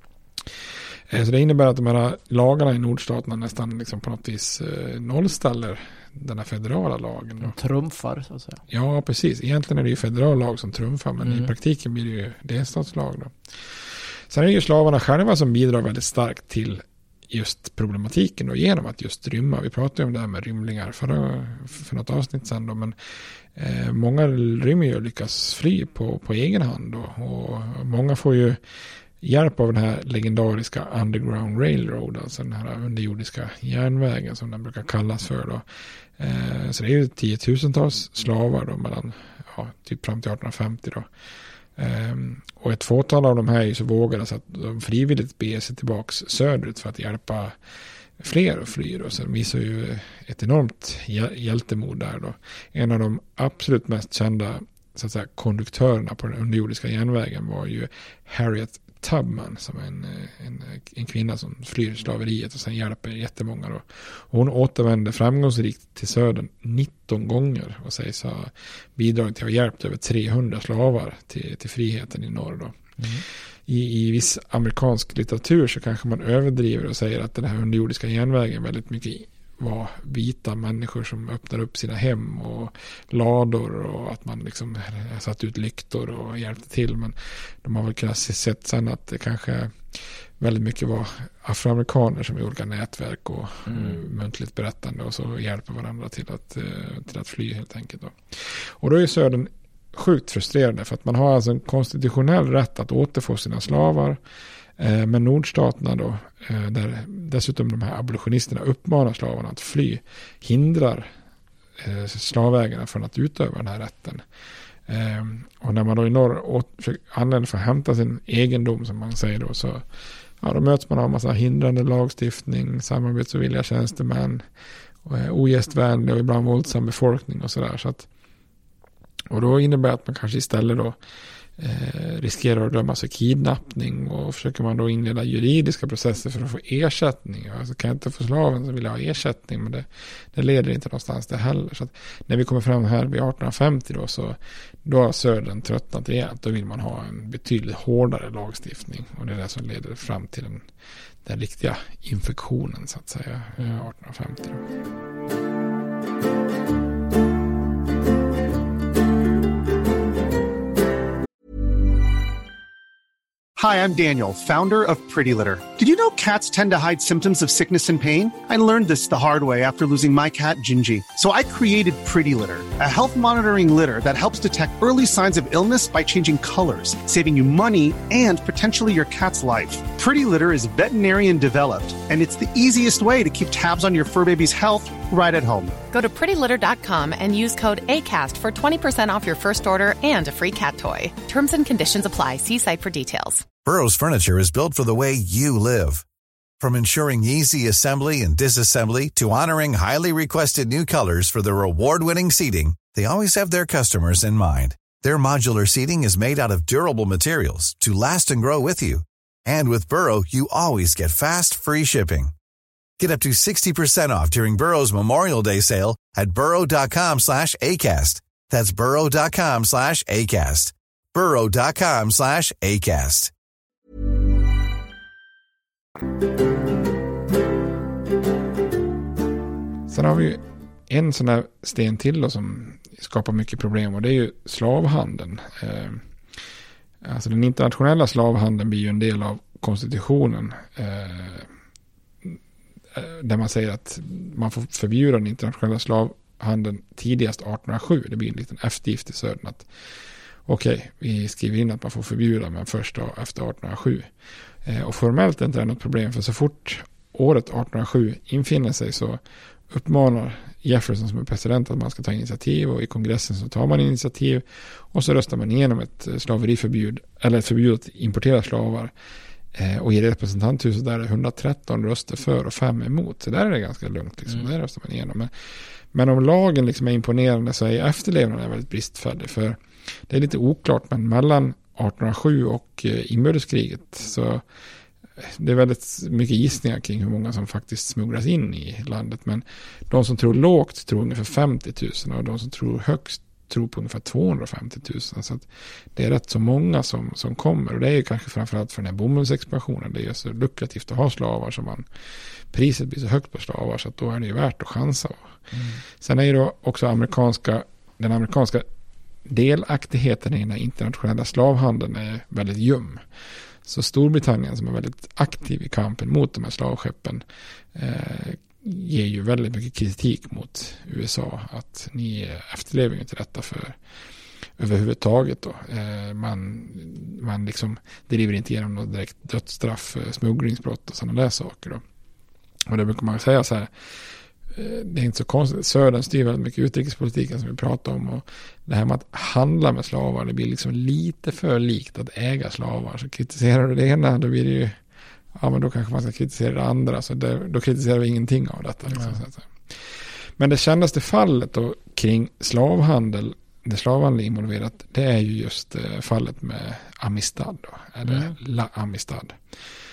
Eh, så det innebär att de här lagarna i nordstaterna nästan liksom på något vis eh, nollställer den här federala lagen. De trumfar så att säga. Ja, precis. Egentligen är det ju federal lag som trumfar, men mm. i praktiken blir det ju delstatslag. Då. Sen är det ju slavarna själva som bidrar väldigt starkt till just problematiken och genom att just rymma. Vi pratade om det här med rymlingar för, för något avsnitt sen då, men eh, många rymmer ju och lyckas fly på, på egen hand då, och många får ju hjälp av den här legendariska Underground Railroad, alltså den här underjordiska järnvägen som den brukar kallas för. Då. Eh, så det är ju tiotusentals slavar då mellan, ja, typ fram till 1850 då. Eh, och ett fåtal av de här är ju så vågade så att de frivilligt beger sig tillbaka söderut för att hjälpa fler att fly. Då. Så de visar ju ett enormt hjältemod där då. En av de absolut mest kända så att säga, konduktörerna på den underjordiska järnvägen var ju Harriet Tubman som är en, en, en kvinna som flyr slaveriet och sen hjälper jättemånga. Då. hon återvände framgångsrikt till södern 19 gånger och sägs ha bidragit till att ha hjälpt över 300 slavar till, till friheten i norr. Då. Mm. I, I viss amerikansk litteratur så kanske man överdriver och säger att den här underjordiska järnvägen väldigt mycket var vita människor som öppnar upp sina hem och lador och att man liksom satt ut lyktor och hjälpte till. Men de har väl kunnat se sen att det kanske väldigt mycket var afroamerikaner som i olika nätverk och mm. muntligt berättande och så hjälper varandra till att, eh, till att fly helt enkelt. Då. Och då är södern sjukt frustrerande för att man har alltså en konstitutionell rätt att återfå sina slavar. Eh, men nordstaterna då, eh, där dessutom de här abolitionisterna uppmanar slavarna att fly, hindrar eh, slavägarna från att utöva den här rätten. Ehm, och när man då i norr anländer för att hämta sin egendom som man säger då så ja, då möts man av en massa hindrande lagstiftning, samarbetsovilliga tjänstemän, ogästvänlig och ibland våldsam befolkning och sådär. Så och då innebär det att man kanske istället då eh, riskerar att dömas för kidnappning och försöker man då inleda juridiska processer för att få ersättning. Alltså kan jag inte få slaven så vill jag ha ersättning men det, det leder inte någonstans det heller. Så när vi kommer fram här vid 1850 då så då har södern tröttnat rejält. Då vill man ha en betydligt hårdare lagstiftning och det är det som leder fram till den, den riktiga infektionen så att säga eh, 1850. Då. Hi, I'm Daniel, founder of Pretty Litter. Did you know cats tend to hide symptoms of sickness and pain? I learned this the hard way after losing my cat, Gingy. So I created Pretty Litter, a health monitoring litter that helps detect early signs of illness by changing colors, saving you money and potentially your cat's life. Pretty Litter is veterinarian developed, and it's the easiest way to keep tabs on your fur baby's health right at home. Go to prettylitter.com and use code ACAST for 20% off your first order and a free cat toy. Terms and conditions apply. See site for details. Burrow's furniture is built for the way you live. From ensuring easy assembly and disassembly to honoring highly requested new colors for their award winning seating, they always have their customers in mind. Their modular seating is made out of durable materials to last and grow with you. And with Burrow, you always get fast, free shipping. Get up to 60% off during Burrow's Memorial Day sale at burrow.com slash ACAST. That's burrow.com slash ACAST. burrow.com slash ACAST. Sen har vi en sån här sten till då som skapar mycket problem och det är ju slavhandeln. Eh, alltså den internationella slavhandeln blir ju en del av konstitutionen. Eh, eh, där man säger att man får förbjuda den internationella slavhandeln tidigast 1807. Det blir en liten eftergift i södern. att Okej, okay, vi skriver in att man får förbjuda men först då efter 1807. Eh, och formellt är inte det något problem för så fort året 1807 infinner sig så uppmanar Jefferson som är president att man ska ta initiativ och i kongressen så tar man initiativ och så röstar man igenom ett eh, slaveriförbud eller ett förbud att importera slavar Eh, och i representanthuset där är det 113 röster för och 5 emot. Så där är det ganska lugnt. Liksom. Mm. Där röstar man igenom. Men, men om lagen liksom är imponerande så är efterlevnaden väldigt bristfällig. För det är lite oklart, men mellan 1807 och eh, inbördeskriget så det är väldigt mycket gissningar kring hur många som faktiskt smugglas in i landet. Men de som tror lågt tror ungefär 50 000 och de som tror högst tror på ungefär 250 000. Så det är rätt så många som, som kommer. Och det är ju kanske framförallt för den här bomullsexpansionen. Det är så lukrativt att ha slavar så man priset blir så högt på slavar så att då är det ju värt att chansa. Mm. Sen är ju då också amerikanska, den amerikanska delaktigheten i den internationella slavhandeln är väldigt ljum. Så Storbritannien som är väldigt aktiv i kampen mot de här slavskeppen eh, ger ju väldigt mycket kritik mot USA. Att ni efterlever inte detta för överhuvudtaget. Då. Eh, man, man liksom driver inte igenom något direkt dödsstraff smugglingsbrott och sådana där saker. Då. Och det brukar man säga så här. Eh, det är inte så konstigt. Södern styr väldigt mycket utrikespolitiken som vi pratar om. Och det här med att handla med slavar, det blir liksom lite för likt att äga slavar. Så kritiserar du det ena, då blir det ju, ja men då kanske man ska kritisera det andra. Så det, då kritiserar vi ingenting av detta. Liksom, så men det kändaste fallet då kring slavhandel, där slavhandel är involverat, det är ju just eh, fallet med Amistad. Då, eller mm. La Amistad.